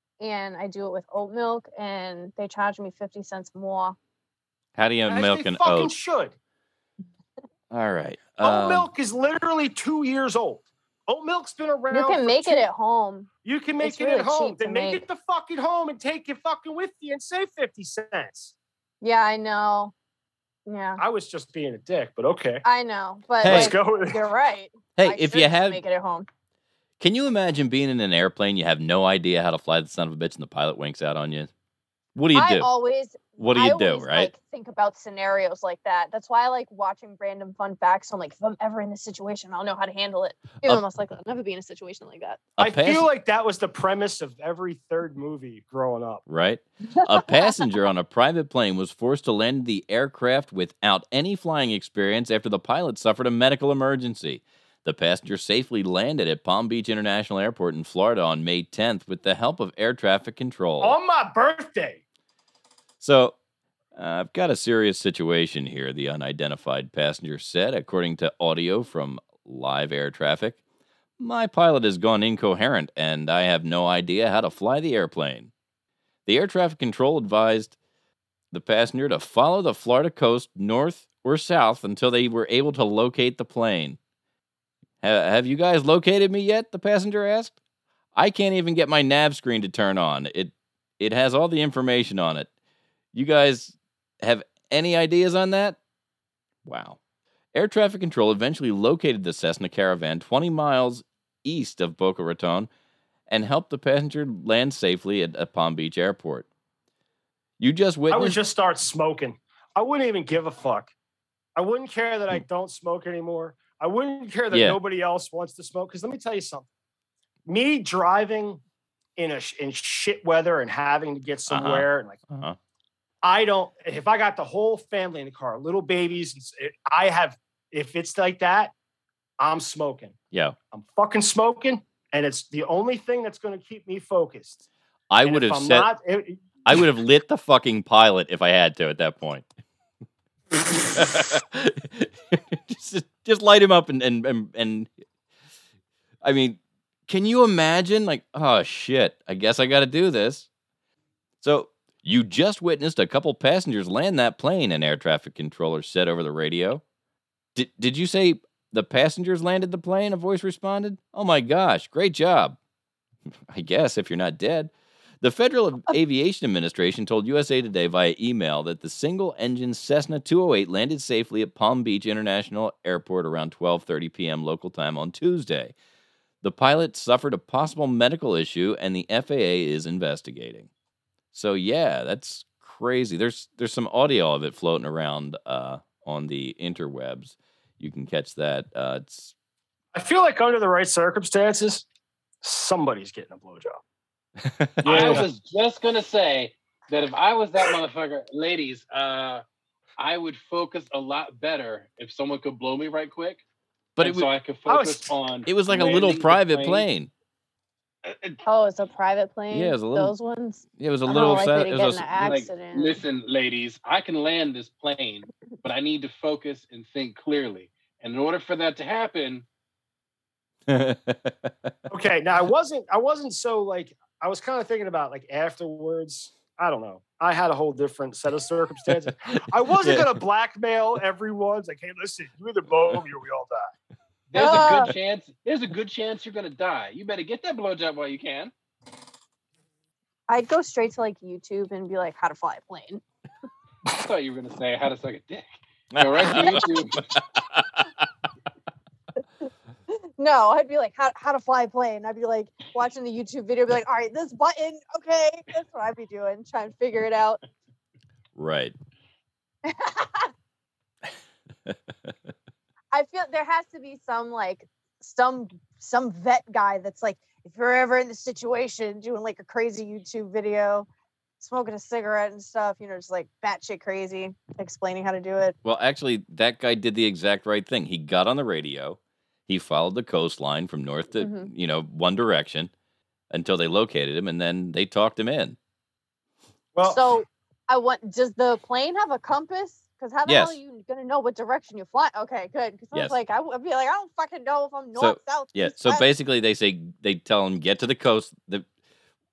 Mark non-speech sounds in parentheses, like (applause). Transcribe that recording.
and I do it with oat milk, and they charge me fifty cents more. How do you As milk they an fucking oat? should. All right. Oat um, milk is literally two years old. Oat milk's been around. You for can make it two- at home. You can make It's it really at home. cheap to Then make, make. it the fucking home and take it fucking with you and save 50 cents. Yeah, I know. Yeah, I was just being a dick, but okay. I know. But Hey. Let's like, go. you're right. Hey, I if should you just have, make it at home. can you imagine being in an airplane? You have no idea how to fly the son of a bitch, and the pilot winks out on you. What do you I do? always What do you I do, always, right? Like, think about scenarios like that. That's why I like watching random fun facts. I'm like, if I'm ever in this situation, I'll know how to handle it. Even Uh, though most likely I'll never be in a situation (laughs) like that. A I pass- feel like that was the premise of every third movie growing up. right? A passenger on a private plane was forced to land the aircraft without any flying experience after the pilot suffered a medical emergency. The passenger safely landed at Palm Beach International Airport in Florida on May 10th with the help of air traffic control. On my birthday. So, uh, I've got a serious situation here, the unidentified passenger said, according to audio from live air traffic. My pilot has gone incoherent, and I have no idea how to fly the airplane. The air traffic control advised the passenger to follow the Florida coast north or south until they were able to locate the plane. "Ha- have you guys located me yet? The passenger asked. I can't even get my nav screen to turn on. It it has all the information on it. You guys have any ideas on that? Wow. Air traffic control eventually located the Cessna Caravan 20 miles east of Boca Raton and helped the passenger land safely at, at Palm Beach Airport. You just I would witnessed. just start smoking. I wouldn't even give a fuck. I wouldn't care that I don't smoke anymore. I wouldn't care that Mm. Yeah. nobody else wants to smoke. Because let me tell you something. Me driving in a sh- in shit weather and having to get somewhere and like Uh-huh. I don't. If I got the whole family in the car, little babies, it's- it- I have. If it's like that, I'm smoking. Yeah. I'm fucking smoking, and it's the only thing that's going to keep me focused. I And would if have I'm said not- it- I would have lit the fucking pilot if I had to at that point. (laughs) just, just light him up and and and, and I mean, can you imagine? Like, oh shit, I guess I got to do this. So you just witnessed a couple passengers land that plane, an air traffic controller said over the radio. Did did you say the passengers landed the plane? A voice responded. Oh my gosh, great job. (laughs) I guess if you're not dead. The Federal Aviation Administration told USA Today via email that the single-engine Cessna 208 landed safely at Palm Beach International Airport around 12:30 p.m. local time on Tuesday. The pilot suffered a possible medical issue and the FAA is investigating. So yeah, that's crazy. There's there's some audio of it floating around uh, on the interwebs. You can catch that. Uh, it's I feel like under the right circumstances, somebody's getting a blowjob. I was just gonna say that if I was that motherfucker, ladies, uh, I would focus a lot better if someone could blow me right quick. but it and was, so I could I was- focus on. it was like a little landing the private plane. Oh, it's a private plane. Yeah, it's a little- Those ones. It was a I'm little. not sa- likely it to Oh, get was in a an s- Like, accident. listen, ladies, I can land this plane, but I need to focus and think clearly. And in order for that to happen, Okay, now I wasn't. I wasn't so like. I was kind of thinking about like afterwards. I don't know. I had a whole different set of circumstances. I wasn't Yeah. going to blackmail everyone's like, hey, listen, you either blow me or we all die. there's a Ah. good chance. There's a good chance you're gonna die. You better get that blowjob while you can. I'd go straight to like YouTube and be like, how to fly a plane. (laughs) I thought you were gonna say how to suck a dick. Go right to YouTube. No, I'd be like, how, how to fly a plane. I'd be like watching the YouTube video, be like, all right, this button, okay, that's what I'd be doing, trying to figure it out. right. I feel there has to be some like some some vet guy that's like, if you're ever in this situation, doing like a crazy YouTube video, smoking a cigarette and stuff, you know, just like batshit crazy, explaining how to do it. Well, actually, that guy did the exact right thing. He got on the radio. He followed the coastline from north to Mhm. you know one direction until they located him, and then they talked him in. Well, so I want does the plane have a compass? Because how the hell are Yes. you gonna know what direction you fly? Okay, good. Because I Yes. was like, I would be like, I don't fucking know if I'm So, north, south. Yeah. east, So west. basically, they say they tell him get to the coast. The